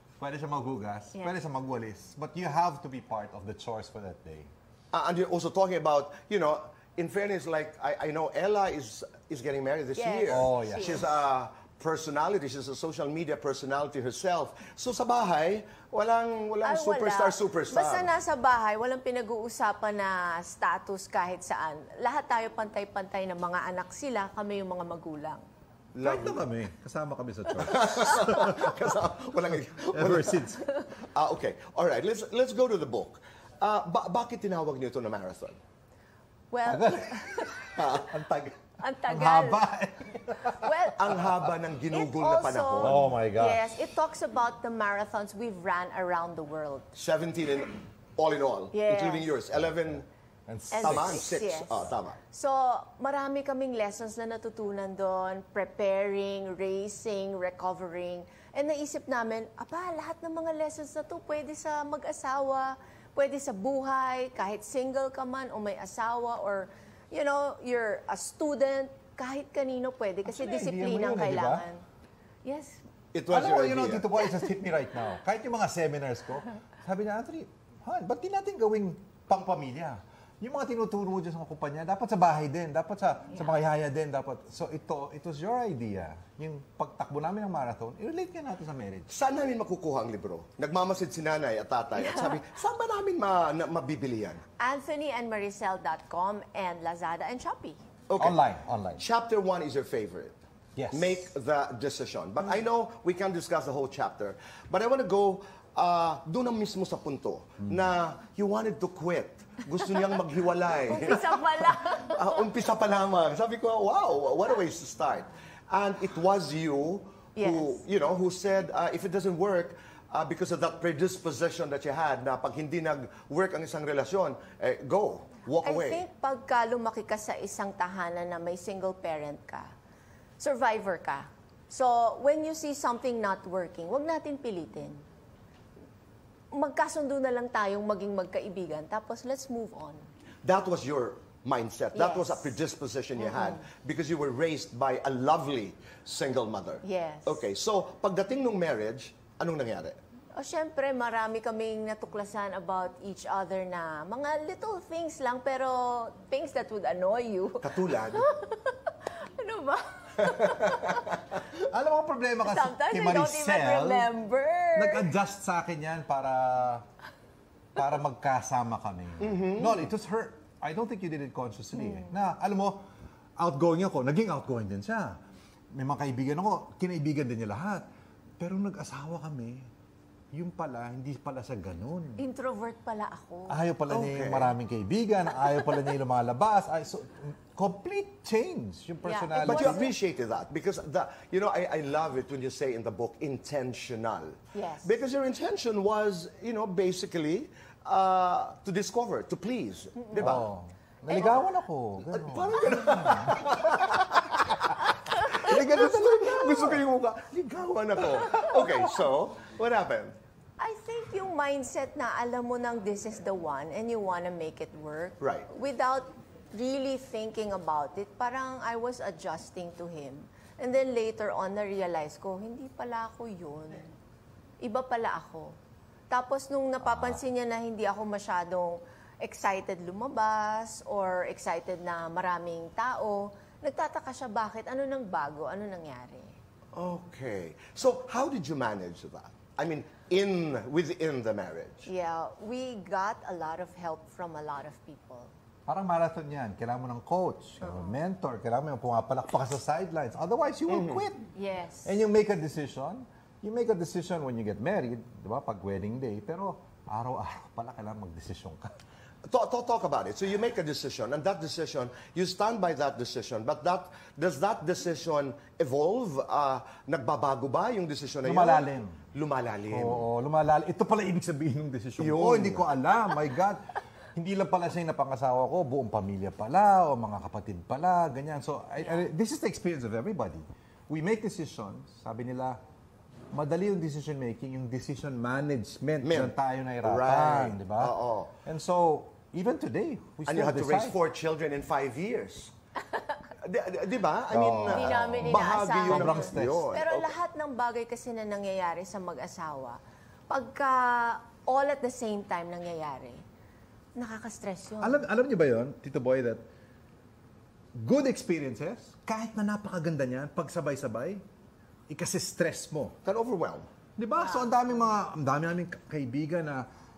pwede siya maghugas, Yeah. pwede siya magwalis. But you have to be part of the chores for that day. Uh, and you're also talking about, you know, in fairness, like I, I know Ella is is getting married this Yes. year. Oh, yeah. She's a personality. She's a social media personality herself. So sa bahay, walang walang Ay, superstar wala. superstar. Basta nasa bahay, walang pinag-uusapan na status kahit saan. Lahat tayo pantay-pantay ng mga anak sila, kami yung mga magulang. Kahit na kami, kasama kami sa chores. Kasi walang Ever since. Ah, okay. All right. Let's let's go to the book. Ah, ba- bakit tinawag niyo ito na marathon? Well, ang tag ang Ang tagal. haba. Well, ang haba ng ginugol na panahon. Oh my gosh. Yes, it talks about the marathons we've ran around the world. 17 in all in all, Yes. including yours. 11 And And tama, six, 6. yes. Ah, tama. So, marami kaming lessons na natutunan doon, preparing, racing, recovering. And naisip namin, aba, lahat ng mga lessons na to pwede sa mag-asawa, pwede sa buhay, kahit single ka man o may asawa or, you know, you're a student, kahit kanino pwede kasi Actually, disiplina ang yun eh, kailangan. Yes. It was Alam mo, your you know. Tito Boy, it just hit me right now. Kahit yung mga seminars ko, sabi na, Anthony, Han, ba't di natin gawing pangpamilya? Yung mga tinuturo mo dyan sa mga kumpanya, dapat sa bahay din, dapat sa, sa mga yaya din, dapat. So ito, it was your idea. Yung pagtakbo namin ng marathon, i-relate ka natin sa marriage. Saan namin makukuha ang libro? Nagmamasid si nanay at tatay at sabi, saan ba namin ma na, mabibili yan? AnthonyandMaricel.com and Lazada and Shopee. Okay. Online, online. Chapter 1 is your favorite. Yes. Make the decision. But I know we can discuss the whole chapter. But I want to go uh, doon na mismo sa punto na you wanted to quit. Gusto niyang maghiwalay. Isa pala. Ah, umpisa pa lamang. Sabi ko, wow, what a way to start. And it was you who, Yes. you know, who said, uh, if it doesn't work, uh, because of that predisposition that you had, na pag hindi nag-work ang isang relasyon, eh, go, walk I away. think pagka lumaki ka sa isang tahanan na may single parent ka, survivor ka. So, when you see something not working, wag natin pilitin. Magkasundo na lang tayong maging magkaibigan, tapos let's move on. That was your mindset. That was a Yes. predisposition you had because you were raised by a lovely single mother. Yes. Okay, so pagdating ng marriage, anong nangyari? O syempre, marami kaming natuklasan about each other na mga little things lang, pero things that would annoy you. Katulad, ano ba? Alam mo, problema kasi Sometimes kay I don't even Maricel, remember. Nag-adjust sa akin yan para para magkasama kami. No, it was her. I don't think you did it consciously. eh. Na, alam mo, outgoing ako, naging outgoing din siya. May mga kaibigan ako, kinaibigan din niya lahat. Pero nag-asawa kami, yung pala, hindi pala sa ganun. Introvert pala ako. Ayaw pala niya Okay. yung maraming kaibigan, ayaw pala niya yung lumalabas. Ay, so, complete change yung Yeah, it personality. but you appreciated that because the, you know, I, I love it when you say in the book intentional. Yes. Because your intention was, you know, basically uh, to discover, to please, di ba? Oh. Naligawan ako. Ganun. Parang ganun talaga. Gusto ko yung mukha. Ligawan ako. Okay, so, what happened? I think yung mindset na alam mo nang this is the one and you wanna make it work. Right. Without really thinking about it, parang I was adjusting to him. And then later on, na-realize ko, hindi pala ako yun. Iba pala ako. Tapos nung napapansin niya na hindi ako masyadong excited lumabas or excited na maraming tao, nagtataka siya bakit, ano nang bago, ano nangyari. Okay. So, how did you manage that? I mean, in within the marriage. Yeah, we got a lot of help from a lot of people. Parang marathon yan. Kailangan mo ng coach, ng mentor, kailangan mo yung pumapalakpak sa sidelines. Otherwise, you will quit. Yes. And you make a decision. You make a decision when you get married, di ba, pag wedding day. Pero araw-araw pala kailangan magdesisyon ka. Talk, talk, talk about it. So you make a decision, and that decision, you stand by that decision. But that does that decision evolve? Uh, nagbabago ba yung decision na yun? Lumalalim. Lumalalim. Oo, lumalala. Ito pala ibig sabihin ng desisyon Yun. ko. Hindi ko alam. My God. Hindi lang pala siya yung napangasawa ko, buong pamilya pala, o mga kapatid pala, ganyan. So, I- I- this is the experience of everybody. We make decisions, sabi nila, madali yung decision making, yung decision management Men. dyan tayo nahirapan, Right. di ba? Oo. And so, even today, we And you still had to raise decide. four children in five years. di, di- di ba? I mean, Hindi uh, namin bahagi inaasahan yun ng- Sobrang stress. yun. Pero Okay. lahat ng bagay kasi na nangyayari sa mag-asawa, pagka all at the same time nangyayari, nakaka-stress yun. Alam, alam niyo ba yon Tito Boy, that good experiences, kahit na napakaganda niyan, pag sabay-sabay, ikasi stress mo. Can overwhelm. Di ba? So, ang daming mga, ang dami namin ka- kaibigan na